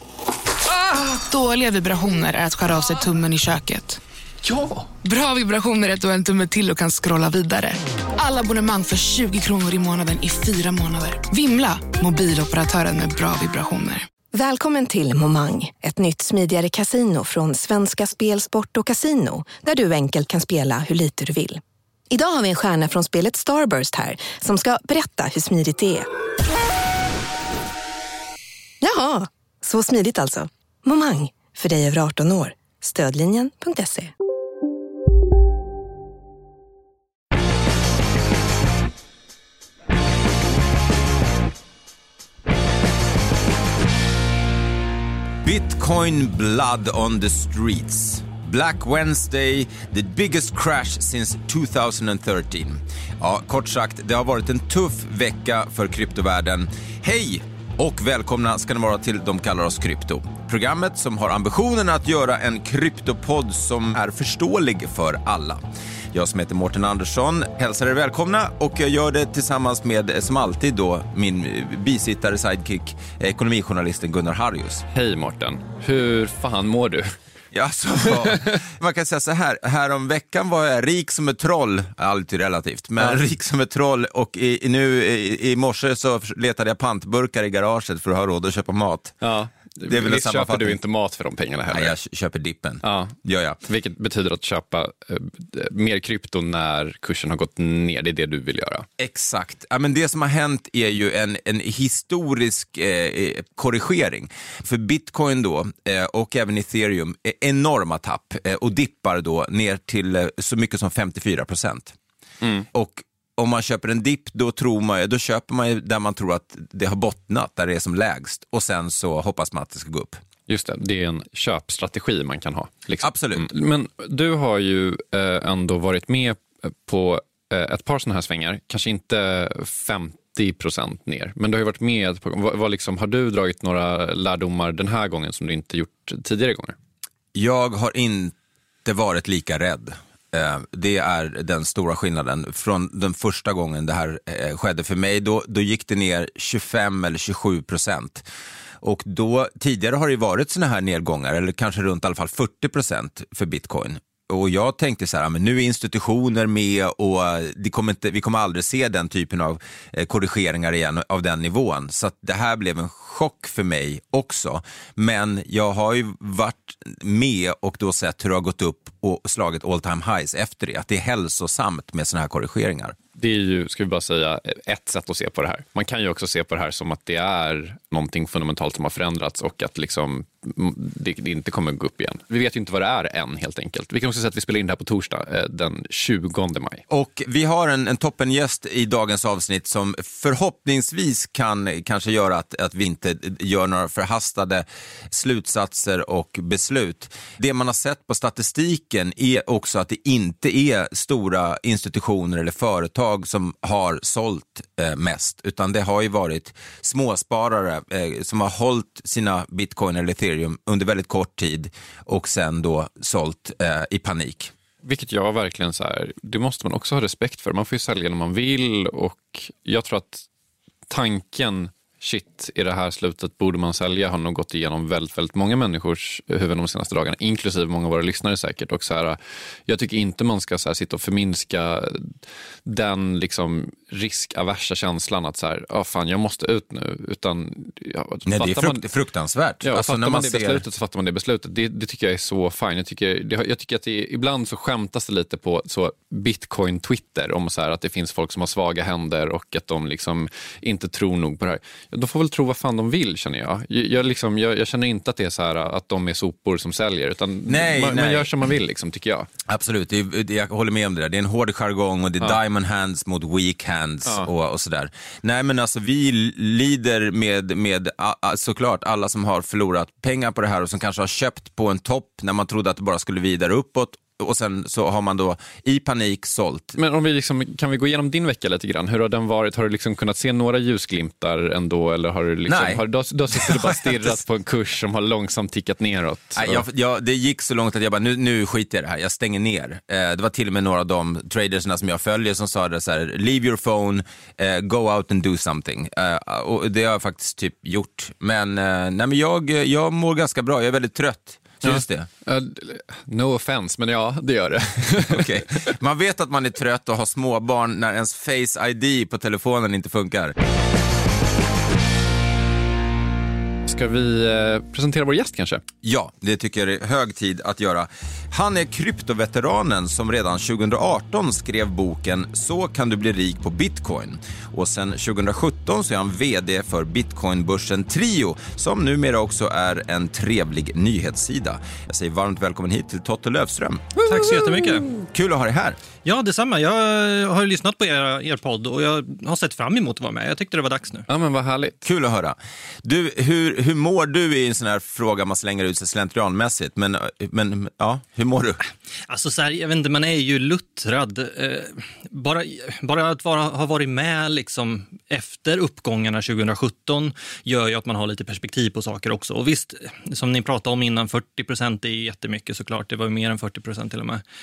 Ah, dåliga vibrationer är att skära av sig tummen i köket. Ja! Bra vibrationer är att du har en tumme till och kan scrolla vidare. Alla abonnemang för 20 kronor i månaden i fyra månader. Vimla! Mobiloperatören med bra vibrationer. Välkommen till Momang, ett nytt smidigare casino från Svenska Spel, Sport och Casino där du enkelt kan spela hur lite du vill. Idag har vi en stjärna från spelet Starburst här som ska berätta hur smidigt det är. Jaha, så smidigt alltså. Momang, för dig över 18 år. Stödlinjen.se. Bitcoin blood on the streets. Black Wednesday, the biggest crash since 2013. Ja, kort sagt, det har varit en tuff vecka för kryptovärlden. Hej och välkomna ska ni vara till De kallar oss krypto. Programmet som har ambitionen att göra en kryptopodd som är förståelig för alla. Jag som heter Mårten Andersson hälsar er välkomna och jag gör det tillsammans med, eh, som alltid då, min eh, bisittare, sidekick, eh, ekonomijournalisten Gunnar Harrius. Hej Mårten, hur fan mår du? Ja, så, man kan säga så här, härom veckan var jag rik som ett troll, alltid relativt, men Ja. rik som ett troll och i, nu i, i morse så letade jag pantburkar i garaget för att ha råd att köpa mat. Ja, Det är väl en köper du inte mat för de pengarna heller? Nej, jag köper dippen. Ja. Gör jag. Vilket betyder att köpa eh, mer krypto när kursen har gått ner, det är det du vill göra. Exakt. Ja, men det som har hänt är ju en, en historisk eh, eh, korrigering. För bitcoin då, eh, och även ethereum, är enorma tapp eh, och dippar då ner till eh, så mycket som 54 procent. Och om man köper en dipp, då, tror man, då köper man ju där man tror att det har bottnat, där det är som lägst. Och sen så hoppas man att det ska gå upp. Just det, det är en köpstrategi man kan ha. liksom. Absolut. Mm. Men du har ju eh, ändå varit med på eh, ett par sådana här svängar, kanske inte 50 procent ner, men du har ju varit med. På, vad, vad liksom, har du dragit några lärdomar den här gången som du inte gjort tidigare gånger? Jag har inte varit lika rädd. Eh, Det är den stora skillnaden. Från den första gången det här eh, skedde för mig, då, då gick det ner 25 eller 27 procent. Och då, tidigare har det varit såna här nedgångar, eller kanske runt i alla fall 40 procent för bitcoin. Och jag tänkte så här, men nu är institutioner med och eh, det kommer inte, vi kommer aldrig se den typen av eh, korrigeringar igen av den nivån. Så att det här blev en chock för mig också. Men jag har ju varit med och då sett hur det har gått upp och slagit all time highs efter det. Att det är hälsosamt med sådana här korrigeringar. Det är ju, ska vi bara säga, ett sätt att se på det här. Man kan ju också se på det här som att det är någonting fundamentalt som har förändrats och att liksom, mm, det, det inte kommer gå upp igen. Vi vet ju inte vad det är än helt enkelt. Vi kan också säga att vi spelar in det här på torsdag, eh, den 20 maj. Och vi har en, en toppengäst i dagens avsnitt som förhoppningsvis kan kanske göra att, att vi inte gör några förhastade slutsatser och beslut. Det man har sett på statistiken är också att det inte är stora institutioner eller företag som har sålt eh, mest, utan det har ju varit småsparare eh, som har hållit sina bitcoin eller ethereum under väldigt kort tid och sen då sålt eh, i panik. Vilket jag verkligen så här, det måste man också ha respekt för. Man får ju sälja när man vill och jag tror att tanken shit, i det här slutet borde man sälja har nog gått igenom väldigt, väldigt många människors huvuden de senaste dagarna, inklusive många av våra lyssnare säkert. Och så här, jag tycker inte man ska så här, sitta och förminska den liksom, riskaversa känslan att så här, oh, fan, jag måste ut nu. Utan, ja, Nej, det är frukt, fruktansvärt. Ja, Alltså, fattar när man, man det ser- beslutet så fattar man det beslutet. Det, det tycker jag är så fine. Jag tycker, det, jag tycker att det, ibland så skämtas det lite på så bitcoin-twitter om så här att det finns folk som har svaga händer och att de liksom inte tror nog på det här. Ja, de får väl tro vad fan de vill känner jag. Jag, jag, liksom, jag, jag känner inte att det är så här att de är sopor som säljer utan Nej, man, man nej. gör som man vill liksom, tycker jag. Absolut, det det, jag håller med om det där. Det är en hård jargong och det är diamond hands mot weak hands Ja. och, och sådär. Nej men alltså vi lider med, med a- a- såklart alla som har förlorat pengar på det här och som kanske har köpt på en topp när man trodde att det bara skulle vidare uppåt och sen så har man då i panik sålt. Men om vi liksom, kan vi gå igenom din vecka lite grann? Hur har den varit? Har du liksom kunnat se några ljusglimtar ändå? Eller har du liksom, Nej. Har, då, då sitter du bara stirrat på en kurs som har långsamt tickat neråt? Nej, jag, jag, det gick så långt att jag bara, nu, nu skiter jag i det här, jag stänger ner. Eh, det var till och med några av de tradersna som jag följer som sa det så här, leave your phone, eh, go out and do something. Eh, och det har jag faktiskt typ gjort. Men, eh, nej, men jag, jag mår ganska bra, jag är väldigt trött. Syns det? Ja, no offense, men ja, det gör det. Okej. Man vet att man är trött och har småbarn när ens face ID på telefonen inte funkar. Ska vi eh, presentera vår gäst kanske? Ja, det tycker jag är hög tid att göra. Han är kryptoveteranen som redan 2018 skrev boken Så kan du bli rik på bitcoin. Och sen 2017 så är han VD för bitcoinbörsen Trio som numera också är en trevlig nyhetssida. Jag säger varmt välkommen hit till Totte Löfström. Tack så jättemycket. Kul att ha dig här. Ja, detsamma. Jag har lyssnat på er, er podd och jag har sett fram emot att vara med. Jag tyckte det var dags nu. Ja, men vad härligt. Kul att höra. Du, hur, hur mår du i en sån här fråga man slänger ut sig slentrianmässigt? Men, men ja, hur mår du? Alltså så här, jag vet inte, man är ju luttrad. Eh, bara, bara att vara, ha varit med liksom efter uppgångarna 2017 gör ju att man har lite perspektiv på saker också. Och visst, som ni pratade om innan, 40 procent är jättemycket såklart. Det var ju mer än 40 procent till och med.